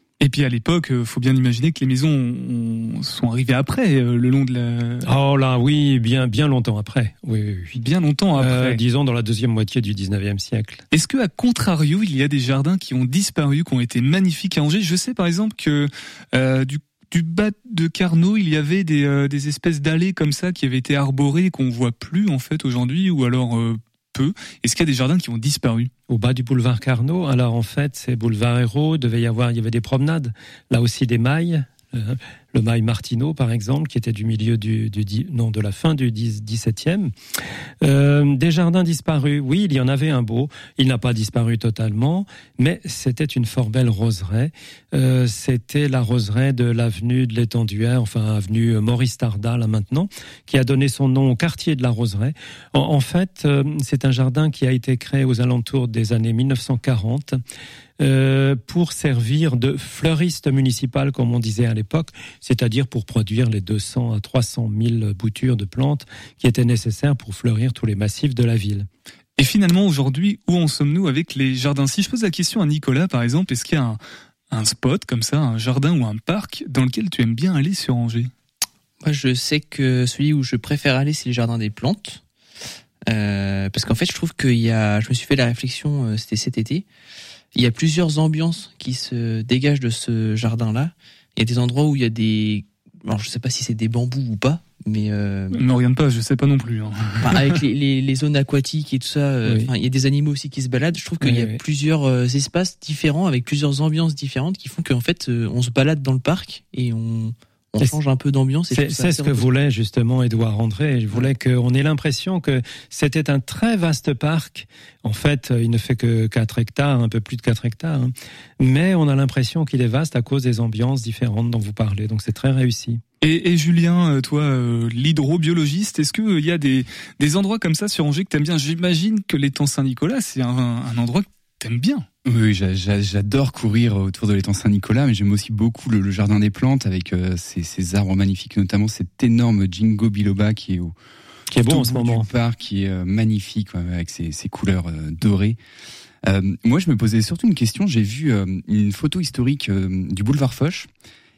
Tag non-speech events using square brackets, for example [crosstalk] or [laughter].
Et puis à l'époque, euh, faut bien imaginer que les maisons sont arrivées après, le long de la. Oh là, oui, bien, bien longtemps après. Oui, oui, bien longtemps après. disons dans la deuxième moitié du 19e siècle. Est-ce que, à contrario, il y a des jardins qui ont disparu, qui ont été magnifiques à Angers? Je sais par exemple que du du bas de Carnot, il y avait des, euh, des espèces d'allées comme ça qui avaient été arborées qu'on voit plus en fait aujourd'hui, ou alors euh, peu. Est-ce qu'il y a des jardins qui ont disparu? Au bas du boulevard Carnot, alors en fait, c'est boulevard Hérault, devait y avoir, il y avait des promenades, là aussi des mailles. Euh, le mail Martineau, par exemple, qui était du milieu du, du non de la fin du 17e. Euh, des jardins disparus, oui, il y en avait un beau. Il n'a pas disparu totalement, mais c'était une fort belle roseraie. Euh, c'était la roseraie de l'avenue de l'Étenduère, enfin avenue Maurice Tarda là maintenant, qui a donné son nom au quartier de la roseraie. En, en fait, euh, c'est un jardin qui a été créé aux alentours des années 1940. Euh, pour servir de fleuriste municipal, comme on disait à l'époque, c'est-à-dire pour produire les 200 à 300 000 boutures de plantes qui étaient nécessaires pour fleurir tous les massifs de la ville. Et finalement, aujourd'hui, où en sommes-nous avec les jardins? Si je pose la question à Nicolas, par exemple, est-ce qu'il y a un, un spot comme ça, un jardin ou un parc dans lequel tu aimes bien aller sur Angers Moi, je sais que celui où je préfère aller, c'est les jardins des plantes. Euh, parce qu'en fait, je trouve qu'il y a, je me suis fait la réflexion, euh, c'était cet été, il y a plusieurs ambiances qui se dégagent de ce jardin-là. Il y a des endroits où il y a des, alors je sais pas si c'est des bambous ou pas, mais euh, Ne regarde pas, je sais pas non plus. hein. Enfin, [laughs] avec les, les, les zones aquatiques et tout ça, euh, Oui. il y a des animaux aussi qui se baladent. Je trouve qu'il Oui, y a oui. plusieurs euh, espaces différents avec plusieurs ambiances différentes qui font qu'en fait euh, on se balade dans le parc et on, on change un peu d'ambiance. C'est ce que voulait justement Édouard André. Il voulait qu'on ait l'impression que c'était un très vaste parc. En fait, il ne fait que 4 hectares, un peu plus de 4 hectares. hein. Mais on a l'impression qu'il est vaste à cause des ambiances différentes dont vous parlez. Donc c'est très réussi. Et, et Julien, euh, toi, euh, l'hydrobiologiste, est-ce qu'il y a des, des endroits comme ça sur Angers que t'aimes bien? J'imagine que l'étang Saint-Nicolas, c'est un, un endroit que t'aimes bien. Oui, j'a- j'a- j'adore courir autour de l'étang Saint-Nicolas, mais j'aime aussi beaucoup le, jardin des plantes avec euh, ces, ces arbres magnifiques, notamment cet énorme Jingo biloba qui est au Qui est bon en ce moment. du parc, qui est euh, magnifique avec ses, ses couleurs euh, dorées. Euh, moi, je me posais surtout une question. J'ai vu une photo historique du boulevard Foch.